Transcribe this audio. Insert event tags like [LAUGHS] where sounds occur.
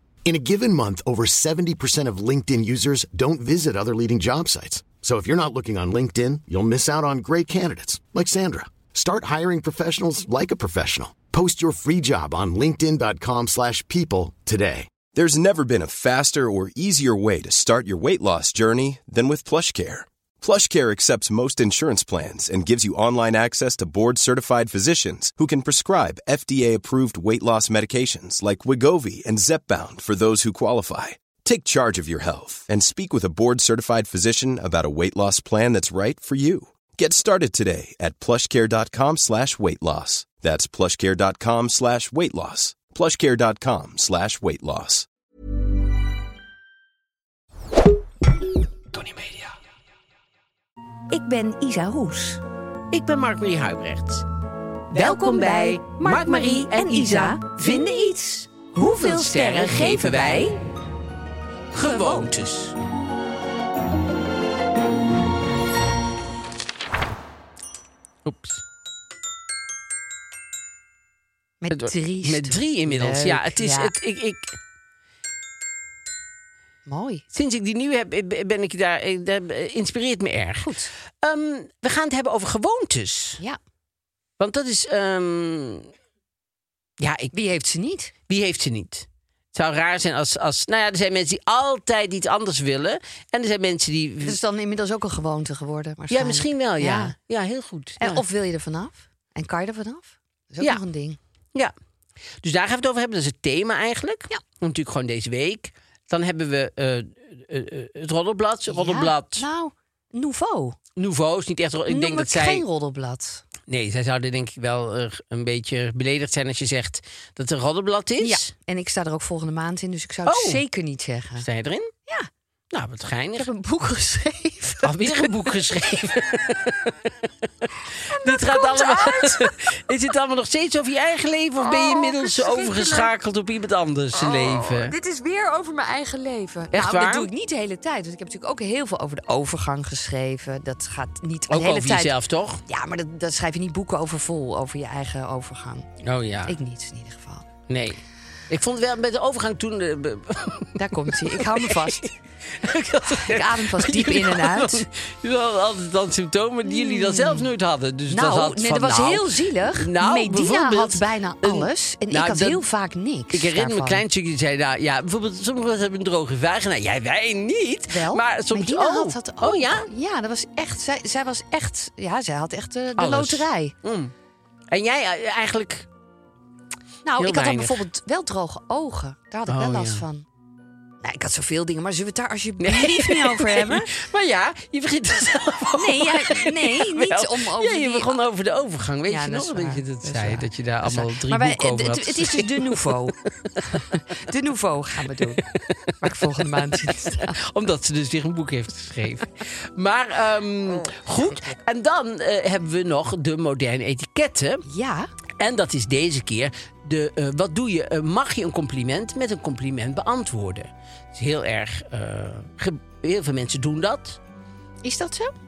In a given month, over 70% of LinkedIn users don't visit other leading job sites. So if you're not looking on LinkedIn, you'll miss out on great candidates like Sandra. Start hiring professionals like a professional. Post your free job on linkedin.com/people today. There's never been a faster or easier way to start your weight loss journey than with PlushCare. PlushCare accepts most insurance plans and gives you online access to board-certified physicians who can prescribe FDA-approved weight loss medications like Wigovi and Zepbound for those who qualify. Take charge of your health and speak with a board-certified physician about a weight loss plan that's right for you. Get started today at plushcare.com slash weight loss. That's plushcare.com slash weight loss. plushcare.com slash weight loss. Tony Media. Ik ben Isa Roes. Ik ben Mark-Marie Huibrecht. Welkom bij Mark, Marie en Isa vinden iets. Hoeveel sterren geven wij? Gewoontes. Oeps. Met drie. Met drie inmiddels. Leuk, ja, het is. ja. Het, ik, ik, Mooi. sinds ik die nu heb, eh, ben ik daar. eh, Dat inspireert me erg. Goed. Ehm, we gaan het hebben over gewoontes. Ja. Want dat is. ehm, ja, ik, Wie heeft ze niet? wie heeft ze niet? Het zou raar zijn als, als. Nou ja, er zijn mensen die altijd iets anders willen. En er zijn mensen die. Het is dan inmiddels ook een gewoonte geworden. ja, misschien wel, ja. Ja. Ja, heel goed. En, ja. Of wil je er vanaf? En kan je er vanaf? Dat is ook nog een ding. Ja. Dus daar gaan we het over hebben. Dat is het thema eigenlijk. Ja. Natuurlijk gewoon deze week. Dan hebben we eh, eh, eh, het roddelblad. Roddelblad Ja, nou, nouveau. Nouveau is niet echt... Ik Noem denk dat het zij... geen roddelblad. Nee, zij zouden denk ik wel een beetje beledigd zijn als je zegt dat het een roddelblad is. Ja. En ik sta er ook volgende maand in, dus ik zou het Oh. zeker niet zeggen. Sta je erin? Ja. Nou, wat Ik geinig. heb een boek [LAUGHS] geschreven. Alweer een boek geschreven. Dit gaat allemaal. Is [LAUGHS] het allemaal nog steeds over je eigen leven of ben je Oh, inmiddels overgeschakeld op iemand anders zijn leven? Dit is weer over mijn eigen leven. Echt nou, waar? Dat doe ik niet de hele tijd. Want ik heb natuurlijk ook heel veel over de overgang geschreven. Dat gaat niet de Ook hele over tijd. jezelf, toch? Ja, maar dat, dat schrijf je niet boeken over vol. Over je eigen overgang. Oh ja. Ik niet, in ieder geval. Nee. Ik vond wel met de overgang toen. eh, [LAUGHS] Daar komt hij. Ik hou me vast. [LAUGHS] ik had- Ik adem vast diep in en uit. [LAUGHS] Jullie hadden altijd dan symptomen die jullie dan zelf nooit hadden. Dus dat Nou, had nee, van, dat was nou, heel zielig. nou, Medina bijvoorbeeld had bijna alles. En nou, ik had dat- heel vaak niks. Ik herinner me een daarvan. klein stukje die zei, nou ja, bijvoorbeeld sommige mensen hebben een droge vagina. Jij, wij niet. Wel, maar soms Medina oh. had dat ook. Oh ja? Ja, dat was echt. Zij, zij was echt. Ja, zij had echt eh, de Alles. loterij. Mm. En jij eh, eigenlijk... Nou, Heel ik had dan weinig. bijvoorbeeld wel droge ogen. Daar had ik Oh, wel last ja. van. Nou, ik had zoveel dingen, maar zullen we het daar alsjeblieft niet over [LAUGHS] hebben? Maar ja, je begint er zelf over. Nee, ja, nee niet [LAUGHS] om over Ja, je die- begon over de overgang. Weet Ja, je dat nog is dat waar. je dat Dat is zei? waar. Dat je daar allemaal drie maar wij- boeken over het, had het is dus de [LAUGHS] nouveau. de nouveau gaan we doen. Waar ik volgende maand zie staan. Omdat ze dus weer een boek heeft geschreven. Maar ehm, goed. En dan eh, hebben we nog de moderne etiketten. Ja, En dat is deze keer de, eh, wat doe je? Eh, mag je een compliment met een compliment beantwoorden? Het is heel erg. eh, heel veel mensen doen dat. is dat zo?